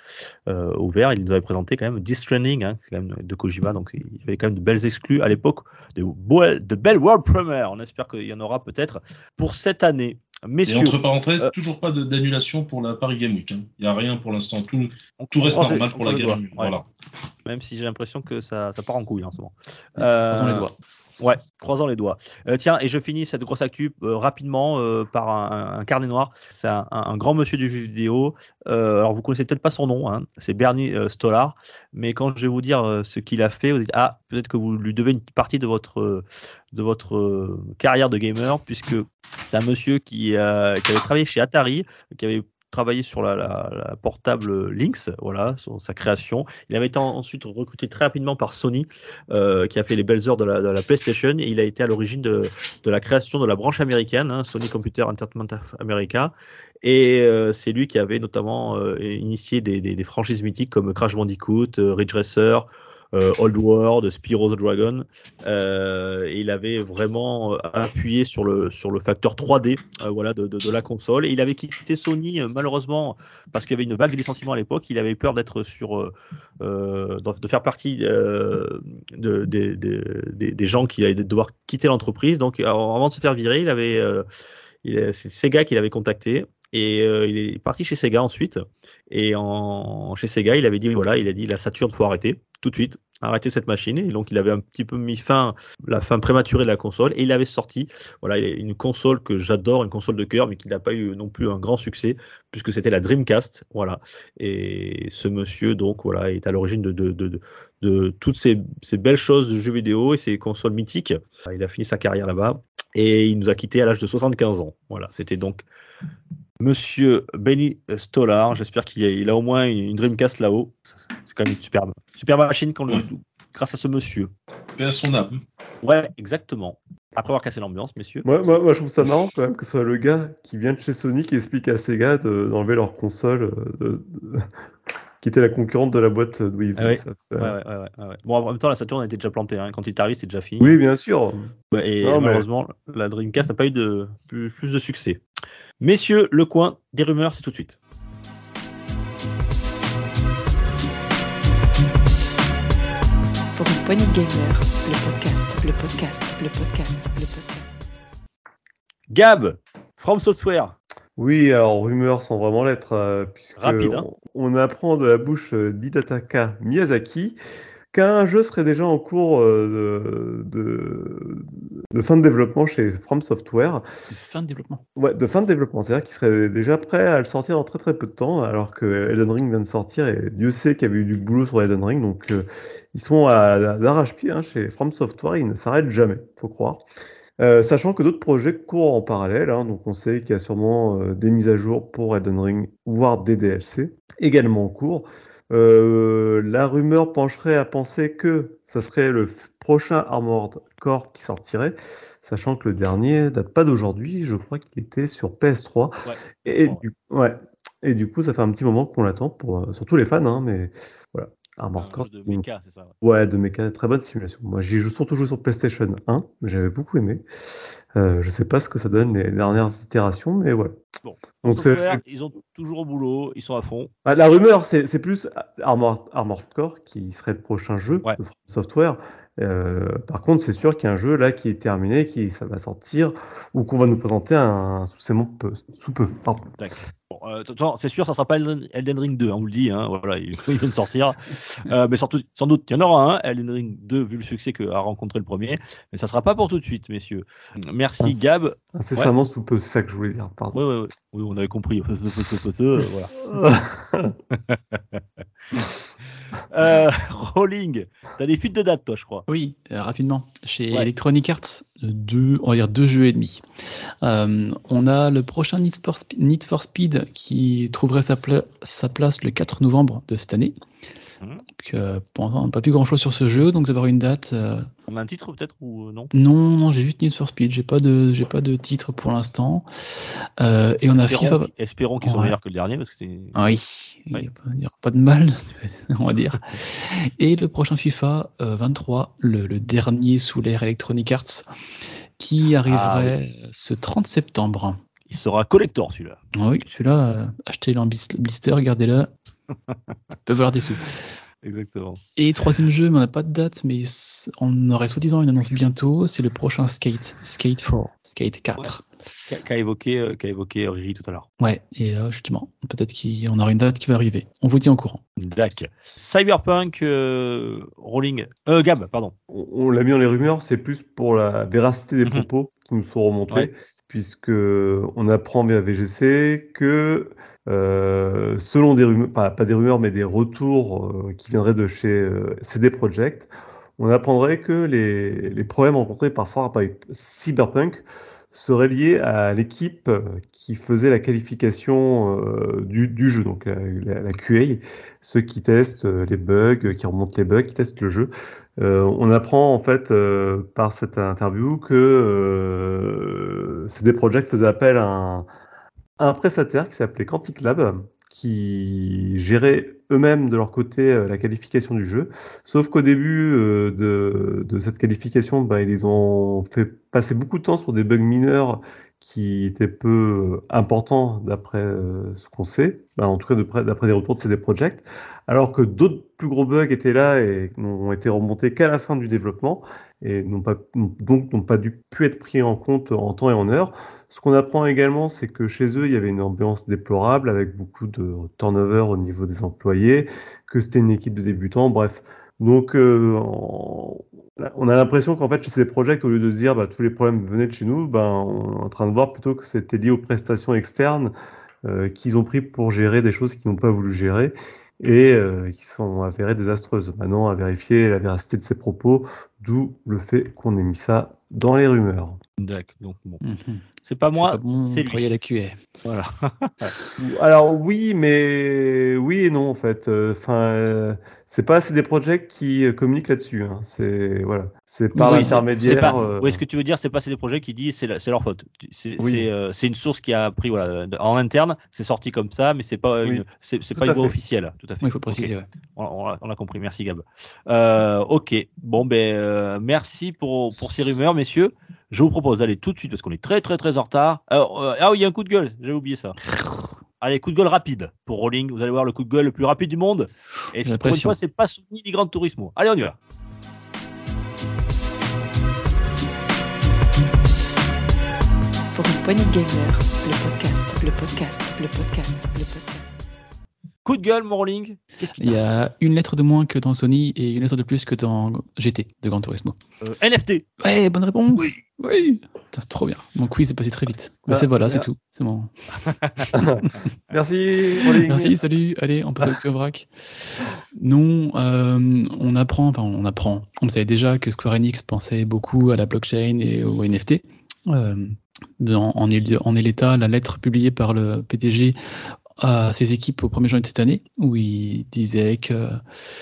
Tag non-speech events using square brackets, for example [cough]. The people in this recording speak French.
euh, ouvert, il nous avait présenté quand même Death Stranding, hein, quand même de Kojima. Donc il y avait quand même de belles exclus à l'époque, de, de belles World Premiere. On espère qu'il y en aura peut-être pour cette année. Messieurs, et entre parenthèses, euh, toujours pas d'annulation pour la Paris Game Week. Hein. Il n'y a rien pour l'instant. Tout, tout reste normal pour la Game Week. Voilà. Même si j'ai l'impression que ça, ça, part en couille en ce moment. Euh, les doigts. Ouais, croisant les doigts. Euh, tiens, et je finis cette grosse actu euh, rapidement euh, par un, carnet noir. C'est un, grand monsieur du jeu vidéo. alors, vous connaissez peut-être pas son nom, hein. c'est Bernie Stolar. Mais quand je vais vous dire ce qu'il a fait, vous dites Ah, peut-être que vous lui devez une partie de votre, de votre carrière de gamer, puisque c'est un monsieur qui, qui avait travaillé chez Atari, qui avait travaillé sur la, portable Lynx, voilà, sa création. Il avait été ensuite recruté très rapidement par Sony, euh, qui a fait les belles heures de la, PlayStation, et il a été à l'origine de, la création de la branche américaine, hein, Sony Computer Entertainment America. Et euh, c'est lui qui avait notamment euh, initié des, franchises mythiques comme Crash Bandicoot, Ridge Racer, Old World, Spyro the Dragon. Euh, il avait vraiment euh, appuyé sur le, sur le facteur 3D voilà, de, de, la console. Il avait quitté Sony, malheureusement, parce qu'il y avait une vague de licenciements à l'époque. Il avait peur d'être sur. de faire partie de, des gens qui allaient devoir quitter l'entreprise. Donc, avant de se faire virer, il avait. c'est Sega qu'il avait contacté et il est parti chez Sega ensuite. Et en, chez Sega, il avait dit voilà, il a dit la Saturn faut arrêter tout de suite, arrêter cette machine. Et donc, il avait un petit peu mis fin, la fin prématurée de la console. Et il avait sorti, voilà, une console que j'adore, une console de cœur, mais qui n'a pas eu non plus un grand succès, puisque c'était la Dreamcast. Voilà. Et ce monsieur, donc, voilà, est à l'origine de, de, de, de, toutes ces, ces belles choses de jeux vidéo et ces consoles mythiques. Il a fini sa carrière là-bas. Et il nous a quittés à l'âge de 75 ans. Voilà, c'était donc Monsieur Benny Stolar. J'espère qu'il a, a, au moins une Dreamcast là-haut. C'est quand même une superbe, superbe machine le, grâce à ce monsieur. Et à son âme. Ouais, exactement. Après avoir cassé l'ambiance, messieurs. Moi, moi, je trouve ça marrant quand même que ce soit le gars qui vient de chez Sony qui explique à Sega d'enlever leur console, euh, [laughs] qui était la concurrente de la boîte d'où il venait. ouais, ouais, bon, en même temps, la Saturn était déjà plantée. Hein. Quand il est arrivé, c'était déjà fini. Oui, bien sûr. et malheureusement, la Dreamcast n'a pas eu de, plus de succès. Messieurs, le coin des rumeurs, c'est tout de suite. Pour une poignée de gamer, le podcast, le podcast, le podcast, le podcast. Gab, From Software. Oui, alors rumeurs sans vraiment l'être, euh, puisque Rapide, hein. on, apprend de la bouche d'Hidataka Miyazaki qu'un jeu serait déjà en cours euh, de, de, fin de développement chez From Software. Fin de développement Ouais, de fin de développement. C'est-à-dire qu'il serait déjà prêt à le sortir dans très très peu de temps, alors que Elden Ring vient de sortir et Dieu sait qu'il y avait eu du boulot sur Elden Ring. Donc euh, ils sont à, d'arrache-pied hein, chez From Software, ils ne s'arrêtent jamais, faut croire. Euh, sachant que d'autres projets courent en parallèle, hein, donc on sait qu'il y a sûrement euh, des mises à jour pour Elden Ring, voire des DLC également en cours. Euh, la rumeur pencherait à penser que ça serait le prochain Armored Core qui sortirait, sachant que le dernier date pas d'aujourd'hui, je crois qu'il était sur PS3. Ouais. Et, Ouais. du, ouais. Et du coup, ça fait un petit moment qu'on l'attend, pour, euh, surtout les fans, hein, mais voilà. Armored Un Core, de mecha, c'est ça. ouais. Ouais, de méca, très bonne simulation. Moi, j'y joue surtout joué sur PlayStation 1, j'avais beaucoup aimé. Euh, je sais pas ce que ça donne les dernières itérations, mais voilà. Bon. Donc c'est, ils ont toujours au boulot, ils sont à fond. ah, la rumeur, c'est c'est plus Armored, Armored Core qui serait le prochain jeu Ouais. de From Software. Euh, par contre, c'est sûr qu'il y a un jeu là qui est terminé, qui ça va sortir, ou qu'on va nous présenter un sous peu, sous peu. pardon. D'accord. Bon, euh, c'est sûr, ça sera pas Elden, Ring 2, hein, on vous le dit, hein, voilà, il, [laughs] il vient de sortir. [laughs] Euh, mais sans doute, il y en aura un, Elden Ring 2, vu le succès qu'a rencontré le premier. Mais ça sera pas pour tout de suite, messieurs. Merci, Inc- Gab. Incessamment sous peu, c'est ça que je voulais dire. Pardon. Oui, oui, oui. Oui, on avait compris. [laughs] Voilà. Euh, Rolling, t'as des fuites de date, toi, je crois. Oui, euh, rapidement. Chez Ouais. Electronic Arts, on deux jeux et demi. Euh, on a le prochain Need for, Speed qui trouverait sa place le 4 novembre de cette année. Mhm. Donc, euh, pour l'instant, on n'a pas plus grand chose sur ce jeu, donc d'avoir une date. euh, On a un titre, peut-être, ou euh, non? Non, non, j'ai juste Need for Speed. J'ai pas de, j'ai pas de titre pour l'instant. Euh, et on a FIFA. espérons qu'ils Ouais. meilleurs que le dernier, parce que c'est. Ah Oui, il n'y aura pas de mal, [laughs] on va dire. Et le prochain FIFA euh, 23, le, le dernier sous l'ère Electronic Arts, qui arriverait ce 30 septembre. Il sera collector, celui-là. Ah Oui, celui-là, achetez-le en blister, gardez-le. Ça peut valoir des sous. [laughs] Exactement. Et troisième jeu, mais on n'a pas de date, mais on aurait soi-disant une annonce bientôt, c'est le prochain Skate, Skate 4, Skate 4. Qu'a qu'a évoqué, euh, qu'a évoqué Riri tout à l'heure. Ouais, et euh, justement, peut-être qu'on aura une date qui va arriver. On vous tient au courant. Dac. Cyberpunk, euh, Rolling. Euh, Gab, pardon. on, on l'a mis dans les rumeurs, c'est plus pour la véracité des Mhm. propos qui nous sont remontés, Ouais. puisque on apprend via VGC que euh, selon des rumeurs, pas, pas des rumeurs, mais des retours euh, qui viendraient de chez euh, CD Projekt, on apprendrait que les, les problèmes rencontrés par Cyberpunk- Cyberpunk seraient liés à l'équipe qui faisait la qualification euh, du, du jeu, donc la, la- la QA, ceux qui testent les bugs, qui remontent les bugs, qui testent le jeu. Euh, on apprend en fait euh, par cette interview que euh, CD Projekt faisait appel à un, à un prestataire qui s'appelait Quantic Lab, qui gérait eux-mêmes de leur côté la qualification du jeu. Sauf qu'au début de, de cette qualification, bah, ils ont fait passer beaucoup de temps sur des bugs mineurs qui étaient peu importants d'après euh, ce qu'on sait, en tout cas d'après des retours de CD Projekt, alors que d'autres plus gros bugs étaient là et n'ont été remontés qu'à la fin du développement et n'ont pas, donc n'ont pas dû pu être pris en compte en temps et en heure. Ce qu'on apprend également, c'est que chez eux, il y avait une ambiance déplorable avec beaucoup de turnover au niveau des employés, que c'était une équipe de débutants, bref. Donc, euh, on a l'impression qu'en fait, chez ces projets, au lieu de se dire bah, tous les problèmes venaient de chez nous, ben, on est en train de voir plutôt que c'était lié aux prestations externes euh, qu'ils ont pris pour gérer des choses qu'ils n'ont pas voulu gérer et euh, qui sont avérées désastreuses. Maintenant, à vérifier la véracité de ces propos, d'où le fait qu'on ait mis ça dans les rumeurs. Dac. Donc, bon. Mhm. C'est pas C'est moi, c'est lui. la QA. Voilà. [laughs] Alors oui, mais oui et non en fait. Enfin, euh, c'est pas assez des projets qui euh, communiquent là-dessus. hein. C'est voilà, c'est par Oui, c'est- c'est l'intermédiaire. pas- euh, Oui, ce que tu veux dire, c'est pas c'est des projets qui disent c'est la- c'est leur faute? C'est Oui. c'est, euh, c'est une source qui a pris voilà en interne, c'est sorti comme ça, mais c'est pas Oui, une c'est c'est pas une voie fait. officielle. Tout à fait. Oui, il faut préciser. ouais. On, on a, on a compris. Merci Gab. Euh, ok. Bon ben euh, merci pour pour ces rumeurs, messieurs. Je vous propose d'aller tout de suite parce qu'on est très très très en retard. Alors, euh, ah oui, il y a un coup de gueule. J'ai oublié ça. Allez, coup de gueule rapide pour Rolling. Vous allez voir le coup de gueule le plus rapide du monde. Et la pour une fois, c'est pas Sony ni Grand Turismo. Allez, on y va. Pour une poignée de gamer, le podcast, le podcast, le podcast, le podcast. Coup de gueule, Morling Il y a une lettre de moins que dans Sony et une lettre de plus que dans GT de Gran Turismo. Euh, NFT Ouais, bonne réponse. Oui. C'est trop bien. Donc oui, c'est passé très vite. Ah, c'est voilà, bien. c'est tout. C'est bon. [laughs] Merci. Merci, salut. Allez, on passe au vrac. Non, euh, on apprend, enfin on apprend. On savait déjà que Square Enix pensait beaucoup à la blockchain et au NFT. Euh, en, en est, en est l'état la lettre publiée par le PDG à ses équipes au 1er janvier de cette année, où il disait que